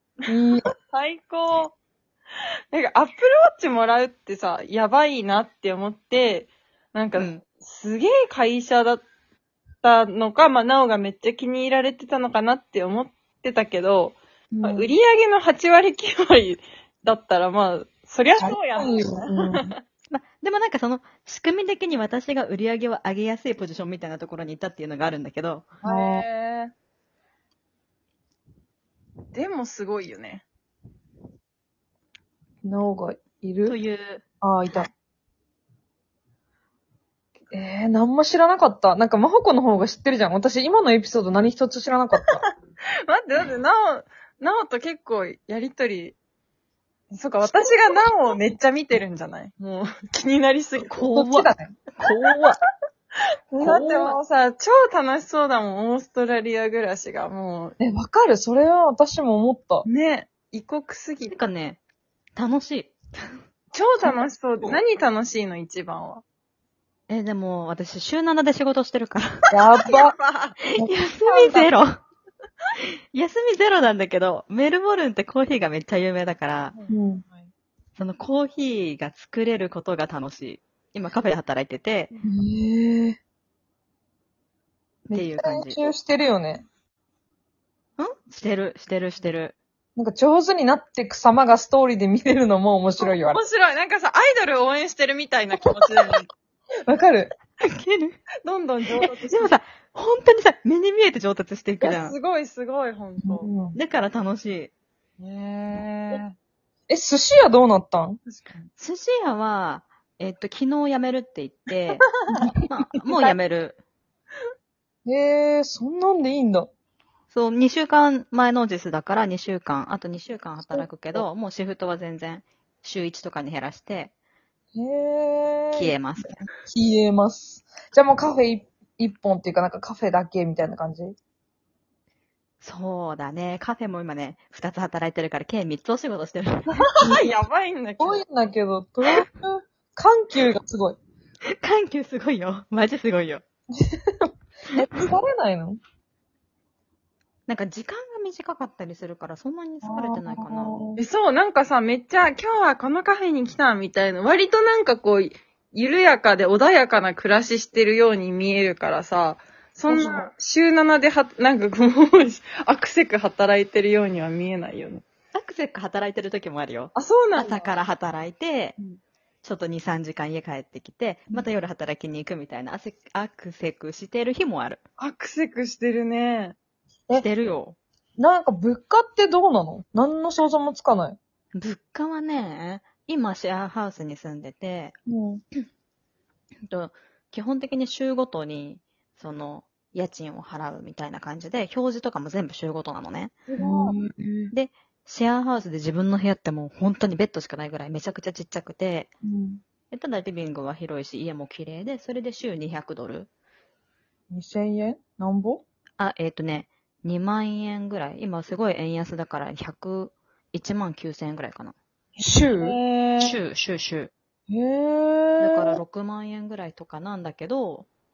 いい最高。なんか、アップルウォッチもらうってさ、やばいなって思って、なんー。か、うん。すげえ会社だったのか、まあ、なおがめっちゃ気に入られてたのかなって思ってたけど、まあ売り上げの8割9割だったら、まあ、そりゃそうやん。うまあ、でもなんかその、仕組み的に私が売り上げを上げやすいポジションみたいなところにいたっていうのがあるんだけど、んへーでもすごいよね。脳がいとるいう、ああ、いた。ええー、何も知らなかった。なんか、まほこの方が知ってるじゃん。私、今のエピソード何一つ知らなかった。待って、だって、なお、なおと結構やりとり、 そっか、私がなおをめっちゃ見てるんじゃないもう、気になりすぎ。こっちだね。怖っ。だ ってもうさ、超楽しそうだもん、オーストラリア暮らしが。もえ、わかるそれは私も思ったう、。ね、異国すぎなんて。かね、楽しい。超楽しそう。何楽しいの、一番 は。え、でも、私、週7で仕事してるから。や ば。休みゼロ 休みゼロなんだけど、メルボルンってコーヒーがめっちゃ有名だから、うん。そのコーヒーが作れることが楽しい。今カフェで働いてて、ええー。っていう感じめっちゃ練習してるよね。んしてる、してる、してる。なんか上手になってく様がストーリーで見れるのも面白いよ、あれ面白い。なんかさ、アイドルを応援してるみたいな気持ちだよね。わかるどんどん上え、達してでもさ、本当にさ、目に見えて上達していくいじやゃん。すごいすごい、ほんと。だから楽しい。ねえ、寿司屋どうなったんえ。確かに。寿司屋は、えっと、昨日辞めるって言って、まあ、もう辞める。ええー、そんなんでいいんだ。そう、2週間前の実だから2週間、あと2週間働くけど、もうシフトは全然、週1とかに減らして、へえー。消えます。消えます。じゃあもうカフェい一本っていうかなんかカフェだけみたいな感じそうだね。カフェも今ね、2つ働いてるから、計3つお仕事してる。 あ、やばいんだけすごど。いんだけど、とりあえず、緩急がすごい。緩急すごいよ。マジすごいよ。え、疲れないのなんか時間が短かったりするから、そんなに疲れてないかな。え、そう、なんかさ、めっちゃ、今日はこのカフェに来た、みたいな、割となんかこう、緩やかで穏やかな暮らししてるように見えるからさ、そんそうそな、週7では、なんかこう、 アクセク働いてるようには見えないよね。アクセック働いてる時もあるよ。あ、そうなんだ。朝から働いてうん、ちょっと2、3時間家帰ってきて、また夜働きに行くみたいな、アセアクセクしてる日もある。アクセクしてるね。えしてるよ。なんか物価ってどうなの何の想像もつかない。物価はね、今シェアハウスに住んでて、うん。えっと基本的に週ごとに、その、家賃を払うみたいな感じで、表示とかも全部週ごとなのね。うんシェアハウスで自分の部屋ってもう本当にベッドしかないぐらいめちゃくちゃちっちゃくて、でただリビングは広いし、家も綺麗で、それで週200ドル。 2000円なんぼあ、えっ、とね、2万円ぐらい。今すごい円安だから、100、1万9000円ぐらいかな。週えー、週、週、週。へだえ。から6万円ぐらいとかなんだけど、